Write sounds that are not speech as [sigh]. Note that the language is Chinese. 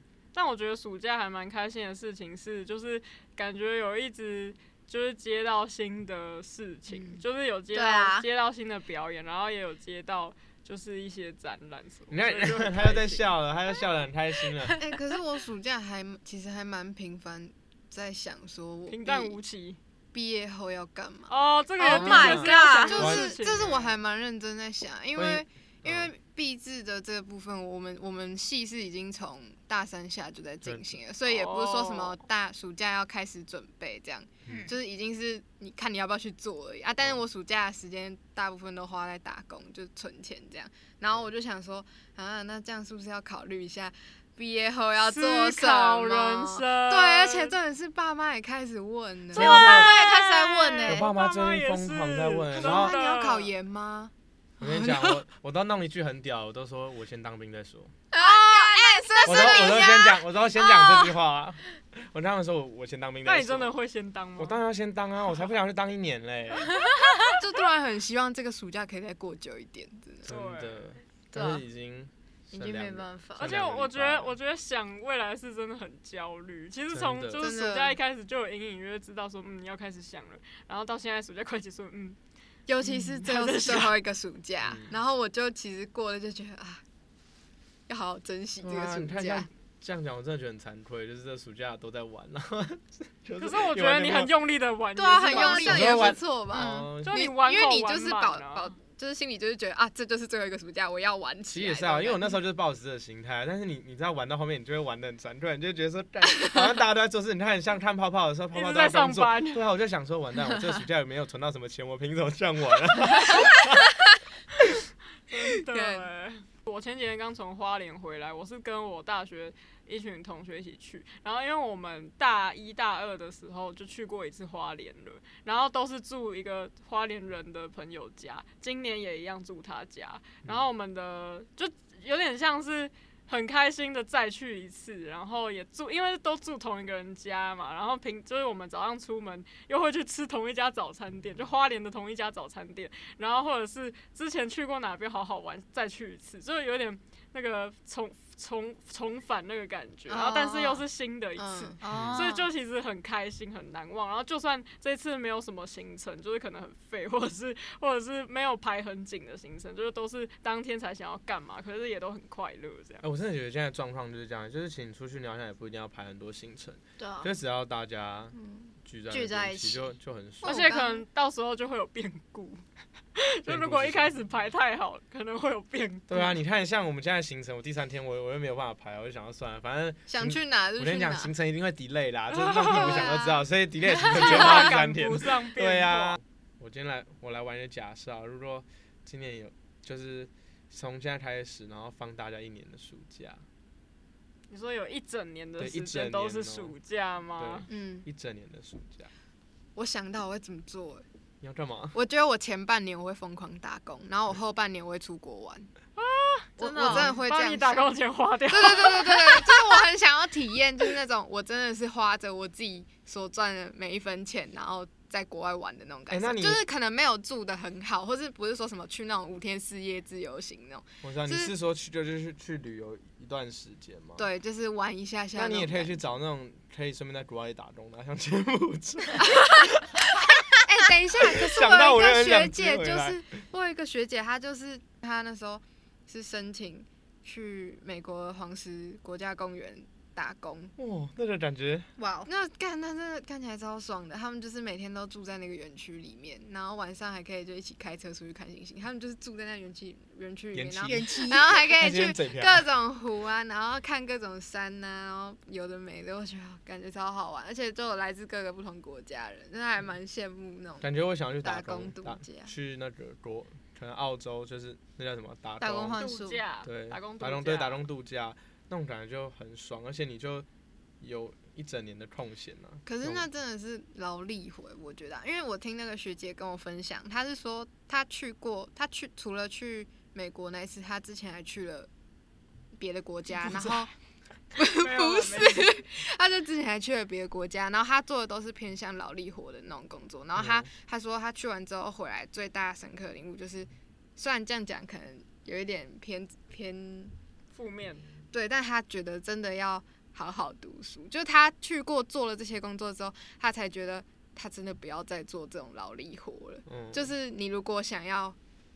但我觉得暑假还蛮开心的事情是，就是感觉有一直就是接到新的事情，嗯就是有接到、对啊接到新的表演，然后也有接到就是一些展览什么。你看所以就很他又在笑了，他又笑得很开心了。 [laughs] 哎、可是我暑假还其实还蛮频繁，在想说我开心，平淡毕无奇。毕业后要干嘛。哦，这个也 Oh 的确 my 是要想 god 就的完是事情这是我欸还蛮认真在想，因关为于因嗯为毕制的这个部分，我们我们系是已经从大三下就在进行了，所以也不是说什么哦大暑假要开始准备这样，嗯就是已经是你看你要不要去做而已啊。但是我暑假的时间大部分都花在打工，就存钱这样。然后我就想说啊，那这样是不是要考虑一下毕业后要做思什考么？人生。对，而且重点是爸妈也开始问了，没有我爸妈也开始在问欸我呢、爸妈最近也疯狂是在问真然后那你要的考研吗？我跟你讲，我我都弄一句很屌，我都说我先当兵再说，啊，哎、我都我都先讲，我都先讲这句话啊。 [laughs] 我跟他们说我我先当兵再那说，你真的会先当吗？我当然要先当啊，我才不想去当一年 [laughs] 嘞， [laughs] 就突然很希望这个暑假可以再过久一点，真的。真的，对但是已经已剩经两没个办法啊而剩且两个礼我觉拜得，了我觉得想未来是真的很焦虑。其实真从的就是真暑的假一开始就有隐隐约约知道说，嗯，要开始想了。然后到现在暑假快结束，嗯，尤其是这又是最后一个暑假，嗯然后我就其实过了就觉得啊，要好好珍惜这对个啊你暑看假像。这样讲我真的觉得很惭愧，就是这暑假都在玩，啊然后就可是我觉得你很啊有用力的玩，对啊，你很是用玩力手手机有时也候玩不错吧？哦嗯就你你玩因为口你玩就是满保啊保，就是心里就是觉得啊，这就是最后一个暑假，我要玩其起实来。也是啊，因为我那时候候就是抱持这个心态，但是你你知道玩到后面，你就会玩的很残，突然就觉 [laughs] 得说，干好像大家都在做事。你看，像看泡泡的时候，泡一泡直都在在工上作。班。对啊，我就想说，完蛋，我这个暑假也没有存到什么钱，我凭什么这样玩 [laughs] 啊？真的 [laughs] 对欸。我前几天刚从花莲回来，我是跟我大学一群同学一起去，然后因为我们大一大二的时候就去过一次花莲了，然后都是住一个花莲人的朋友家，今年也一样住他家，然后我们的就有点像是。很开心的再去一次，然后也住，因为都住同一个人家嘛，然后平就是我们早上出门又会去吃同一家早餐店，就花莲的同一家早餐店，然后或者是之前去过哪边好好玩，再去一次，就是有点那个重重重返那个感觉，然后但是又是新的一次。嗯哦所以就其实很开心，很难忘。然后就算这次没有什么行程，就是可能很废，或者是或者是没有排很紧的行程，就是都是当天才想要干嘛，可是也都很快乐这样哎、。我真的觉得现在状况就是这样，就是请出去你好像也不一定要排很多行程，对啊就只要大家嗯聚在聚那在边一一起哦起就就很而爽。且可能到时候就会有变 [laughs] 故，就如果一开始排太好，可能会有变故。对啊，你看像我们现在行程，我第三天我我又没有办法排，我就想要算了，反正想行去哪就我去跟你哪讲，。行程一定会 delay [laughs] 啦，这是让屁股想都知道，所以 delay 的行程就怕要赶三天不。上变化。对啊，我今天来我来玩一个假设啊，如果今年有就是从现在开始，然后放大家一年的暑假，你说有一整年的对时一整间年都是哦暑假吗？嗯，一整年的暑假，我想到我会怎么做、欸。你要干嘛？我觉得我前半年我会疯狂打工，然后我后半年我会出国玩。啊我真的哦我真的会这帮样你想。打工钱花掉。 [laughs] 对对对对对，就是我很想要体验，就是那种我真的是花着我自己所赚的每一分钱，然后在国外玩的那种感哎受，那你就是可能没有住的很好，或是不是说什么去那种五天四夜自由行那种，我知道你就是是说去就就是去旅游一段时间吗？。对，就是玩一下哦下那种感觉。你也可以去找那种可以顺便在国外打工的啊，像柬埔寨。哎、[laughs] 等一下，可是 [laughs] 想到我我就有一个很学想姐，接回就来是我有一个学姐，她就是她那时候是申请去美国黄石国家公园打工，哇，那个感觉哇哦，那干那真的看起来超爽的。他们就是每天都住在那个园区里面，然后晚上还可以就一起开车出去看星星。他们就是住在那园区园区里面，园然后区元气然后还可那以去天嘴瓢。各种湖啊，然后看各种山呐、然后有的没的，我觉得哦感觉超好玩，而且都有来自各个不同国家的人，真的还蛮羡慕那种。感觉我想要去嗯打工工，度假去那个国，可能澳洲就是那叫什么打打工工，换度宿假，对，打工打度工假，对打工度假，那种感觉就很爽，而且你就有一整年的空闲啊。可是种那真的是劳力活，我觉得啊、因为我听那个学姐跟我分享，她是说她去过，她去除了去美国那一次，她之前还去了别的国家，然后没有啊不没有她就之前还去了别的国家，然后她做的都是偏向劳力活的那种工作，然后她、嗯她说她去完之后回来最大深刻的领悟就是，虽然这样讲可能有一点偏偏负面，对，但他觉得真的要好好读书，就是他去过做了这些工作之后，他才觉得他真的不要再做这种劳力活了。嗯，就是你如果想要